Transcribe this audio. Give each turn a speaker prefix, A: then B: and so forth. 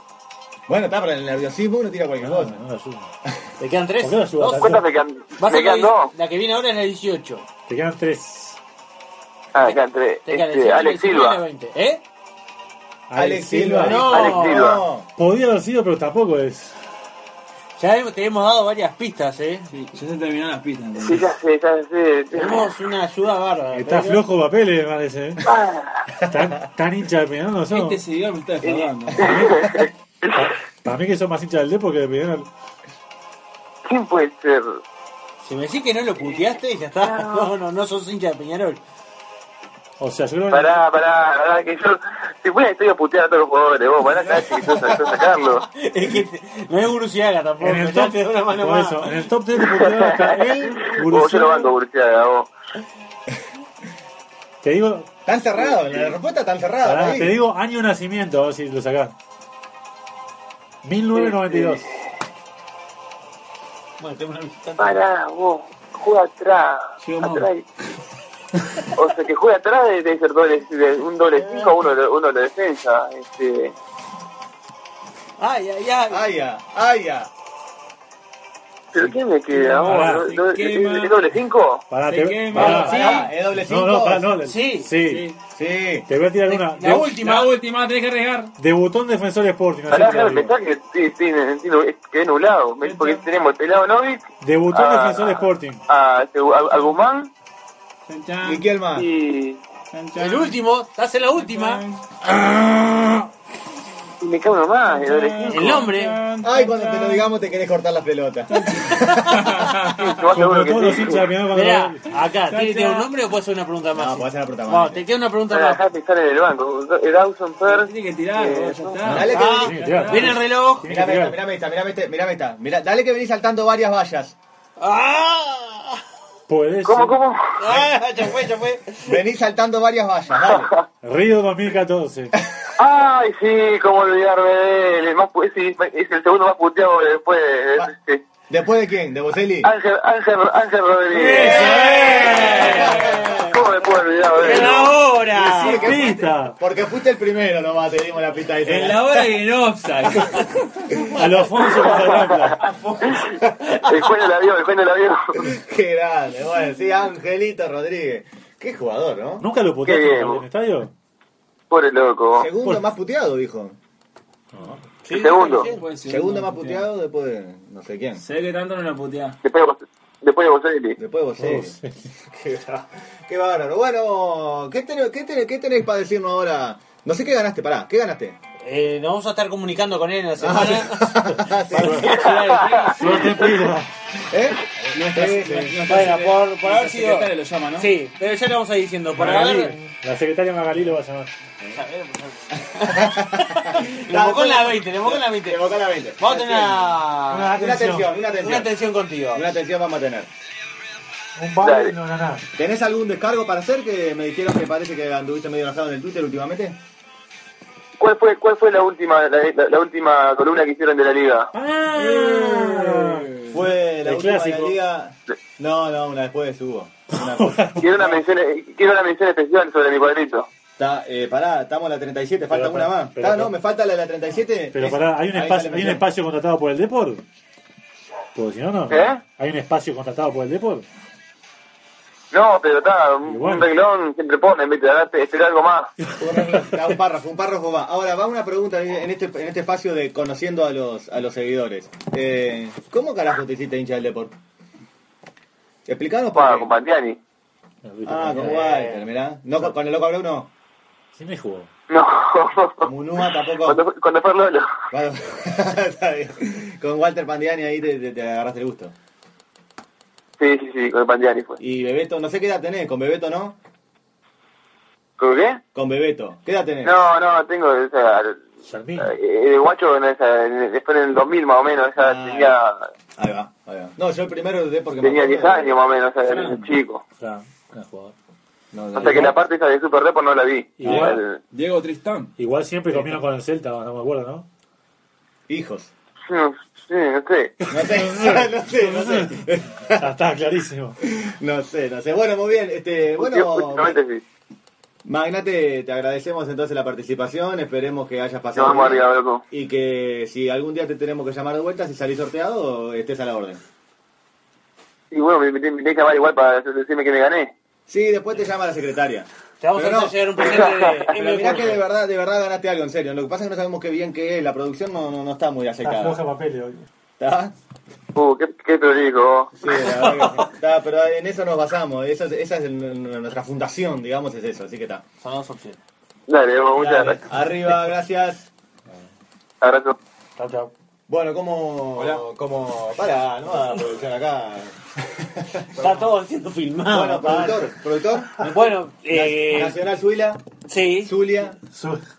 A: Bueno, está para el nerviosismo, uno tira cualquier
B: No,
A: cosa.
B: no lo ayuda.
C: ¿Te quedan tres?
B: ¿Por qué no ayudas
C: ¿Dos?
B: tanto?
D: ¿Cuántas me quedan?
C: Vas
D: Me
C: a la,
D: quedan dos.
C: la que viene ahora es la 18.
B: Te quedan tres.
D: Ah, acá entre
C: Te quedan el
D: este,
C: 19
D: Alex
C: y la
D: Silva.
C: 20. ¿Eh?
A: Alex Silva.
C: No.
D: Alex Silva.
A: No.
B: Podía haber sido, pero tampoco es.
C: Ya hemos- te hemos dado varias pistas, ¿eh?
E: Sí, ya se terminaron las pistas. entonces.
D: Sí, ya sé, ya sé.
C: Tenemos una ayuda bárbara.
B: Está
C: pero-
B: flojo papeles, me parece. ¿eh?
D: Ah,
B: Tan, tan hincha de Peñarol no son.
E: Este seguidor me está defraudando.
B: Para mí que son más hincha del Depor que de Peñarol.
D: ¿Quién puede ser?
C: Si me decís que no lo puteaste, ya está. No, no, no sos hincha de Peñarol.
B: O sea, yo creo que.
D: Pará, pará, pará, que yo. Si voy estoy a putear a todos los jugadores, vos, pará, casi, que yo yo sacarlo.
C: Es que no es Guruciaga tampoco.
B: En el
C: ya
B: top-
C: te da una mano
B: por
C: más.
B: eso, en el top 3 de puteadas está él,
D: Vos, yo
B: Guruciaga.
D: lo banco, Burciaga, vos.
B: Te digo.
A: Están cerrados, la respuesta está cerrada.
B: Pará,
A: ahí.
B: te digo año de nacimiento, a ver si lo sacás. 1992.
C: Bueno, tengo una amistad.
D: Pará, vos, juega atrás. atrás. O sea, que juega atrás debe de ser doble, de un doble 5 uno, de- uno de defensa. Este.
C: Ay, ay, ay.
A: Ay, ay, ay, ay.
D: ¿Pero quién me queda? vos?
B: Pará,
D: ¿Do-
B: se
D: do-
B: quema.
D: ¿Es doble 5?
B: Pará,
D: Se
B: te
D: quema.
B: pará.
A: Pará, ¿es doble cinco?
B: No, no, pará, no. le-
A: Sí,
B: sí.
A: Sí.
B: Te voy a tirar una.
E: La última, ¿Eh? la última, tenés que arriesgar.
B: Debutó en Defensor Sporting. así
D: Pará,
B: te lo
D: déjame
B: digo.
D: pensar que sí, sí, en- en- quedé nublado. me- Porque tenemos pelado Novik,
B: Debutó en
D: Ah.
B: Defensor Sporting.
D: a, este, a, a Guzmán
A: ¿Y quién
B: Ah.
A: más?
D: y.
C: El último, estás en la última.
D: y me cago nomás, el doble
B: Ah.
D: 5.
C: El nombre.
A: Ay, cuando te lo digamos te querés cortar las pelotas.
B: Como todos los hinchas de Peñarol cuando
C: Mirá,
B: lo-
C: acá, ¿tiene tiene un nombre o puedo hacer una pregunta más? No, puedo
A: hacer una pregunta
C: más. te queda una pregunta
D: Para
C: más.
D: dejar pensar en el banco. Dawson First.
E: Tiene que tirar,
D: eh,
A: Dale que
C: Ah,
A: venís-
C: viene el reloj.
A: Mirame esta, mirame esta, mirame esta, mirame esta. Mirá, dale que venís saltando varias vallas.
C: ¡Ah!
B: Puede
D: ¿Cómo,
B: ser.
D: cómo?
C: ¡Ah! Ya fue, ya fue.
A: Venís saltando varias vallas, dale.
B: Río 2014.
D: Ay, sí, cómo olvidarme de él. El más, pu- es, es el segundo más puteado después de.
A: Va.
D: sí.
A: ¿Después de quién? ¿De Boselli?
D: Ángel, Ángel, Ángel Rodríguez.
E: ¡Eh!
D: ¿Cómo me puedo olvidar de
C: ¡En
D: él?
C: la hora!
A: Sí, que fuiste-
B: Pista.
A: porque fuiste el primero nomás, te dimos la pista esa.
E: En la hora y en offside.
B: Alfonso Casablanca.
D: El cuello la vio, el cuello la vio.
A: Qué grande, bueno, sí, Angelito Rodríguez. Qué jugador, ¿no?
B: ¿Nunca lo puteaste
D: Qué
B: en
D: bien,
B: el
D: vos.
B: estadio?
D: Pobre loco.
A: Segundo más puteado, dijo.
D: El segundo.
E: Puede ser,
A: Segundo
E: no,
A: más
E: putea.
A: puteado después de no sé quién.
E: Sé que tanto no lo putea.
D: Después de vos- después de Boselli.
A: Después de
B: Oh,
A: Boselli. Qué, bra- qué bárbaro. Bueno, ¿qué tenés, qué, tenés, qué tenés para decirnos ahora? No sé qué ganaste, pará, ¿qué ganaste? Ah,
C: Eh, nos vamos a estar comunicando con él en la semana.
A: Sí.
B: Suerte, pila.
A: ¿Eh?
E: Sí,
A: Sí, sí.
C: Bueno, por, por haber
E: Nuestra
C: sido.
E: secretaria lo llama, ¿no?
C: Sí, pero ya le vamos a ir diciendo. Por haber.
B: Magalí. La secretaria Magalí lo va a llamar.
C: Le mocó en la 20, le mocó en la 20.
A: Te evocó la 20.
C: Vamos a tener una,
A: Una atención, una
C: una
A: atención.
C: atención contigo.
A: Una atención vamos a tener.
B: Un
D: Dale.
B: baile no ganás.
A: ¿Tenés algún descargo para hacer que me dijeron que parece que anduviste medio enojado en el Twitter últimamente?
D: ¿Cuál fue, cuál fue la última, la, la- la última columna que hicieron de la liga?
E: Ah.
A: Eh. Fue la
B: El
A: última de la
B: clásico.
A: liga. No, no, una después subo. Una cosa.
D: Quiero una mención, eh, quiero una mención especial sobre mi cuadrito.
A: Está, eh, pará, estamos en la 37, falta
B: Pero,
A: una
B: pero,
A: más.
B: pero,
A: Está,
B: pero.
A: no, me falta la de la 37.
B: Pero
A: Es-
B: pará, ¿hay un,
A: ahí
B: espacio,
A: sale
B: ¿hay un
A: mención.
B: espacio contratado por el Depor? Porque si no, no.
D: ¿Eh?
B: ¿Hay un espacio contratado por el Depor?
D: No, pero está,
B: Y
D: un,
B: bueno.
D: un renglón siempre ponen, viste, ahora te- esperar algo más.
A: Da un párrafo, un párrafo va. Ahora va una pregunta en este, en este espacio de conociendo a los, a los seguidores. Eh, ¿Cómo carajo te hiciste hincha del deporte? Explicanos por
D: Bueno,
A: qué.
D: con Pantiani.
A: Ah, con Walter, mirá. No, con, con el loco Abreu no.
B: ¿Quién me jugó?
D: No,
A: Munúa tampoco.
D: cuando, fue- cuando fue Lolo.
A: Bueno, está bien. Con Walter Pandiani ahí te, te- te agarraste el gusto.
D: Sí, sí, sí, con Pantiani fue.
A: Y Bebeto, no sé qué edad tenés, con Bebeto no.
D: ¿Con qué?
A: Con Bebeto, ¿qué edad tenés?
D: No, no, tengo, o sea,
B: Charmín.
D: eh, el guacho en esa, en- después en el 2000 más o menos, ya
A: Ah,
D: tenía,
A: Ahí va, ahí va. No, yo el primero de porque me
D: tenía
A: acuerdo
D: 10
A: de-
D: años más o menos, o sea, era un chico.
B: Fran, gran jugador.
A: No, no,
D: O sea que la parte esa de Super Depor no la vi.
B: Igual.
D: El-
E: Diego Tristán.
B: Igual siempre comieron con el Celta, no me acuerdo, ¿no?
A: Hijos.
D: No, sí, no sé.
A: No sé, no sé, no sé.
B: Ah, Estaba clarísimo.
A: No sé, no sé. Bueno, muy bien. Este, bueno,
D: Últimamente sí.
A: Magnate, te agradecemos entonces la participación. Esperemos que hayas
D: Nos
A: pasado.
D: vamos
A: bien.
D: arriba, loco.
A: Y que si algún día te tenemos que llamar de vuelta, si salís sorteado, estés a la orden.
D: Y bueno, me, me, me tenés que llamar igual para decirme que me gané.
A: Sí, después te llama la secretaria.
C: Te vamos
A: Pero
C: a
A: no.
C: hacer llegar un presente de
A: Pero
C: M.
A: mirá que de verdad, de verdad ganaste algo, en serio. Lo que pasa es que no sabemos qué bien que es. La producción no, no, no está muy
B: Está floja
A: aceitada.
B: papeles hoy.
A: ¿Está?
D: Uh, qué, qué prolijo. vos.
A: Sí, la verdad que sí. Está, pero en eso nos basamos. Eso, es- esa es el- nuestra fundación, digamos, es eso. Así que está.
C: Son dos opciones.
D: Dale, vos, muchas
A: Dale,
D: gracias.
A: Arriba, gracias.
D: Abrazo.
C: Chao, chao.
A: Bueno, como. Como. Para, no va a producción acá.
C: Está todo siendo filmado.
A: Bueno, productor, productor.
C: Bueno,
A: eh, Nacional Zuila.
C: Sí.
A: Zulia.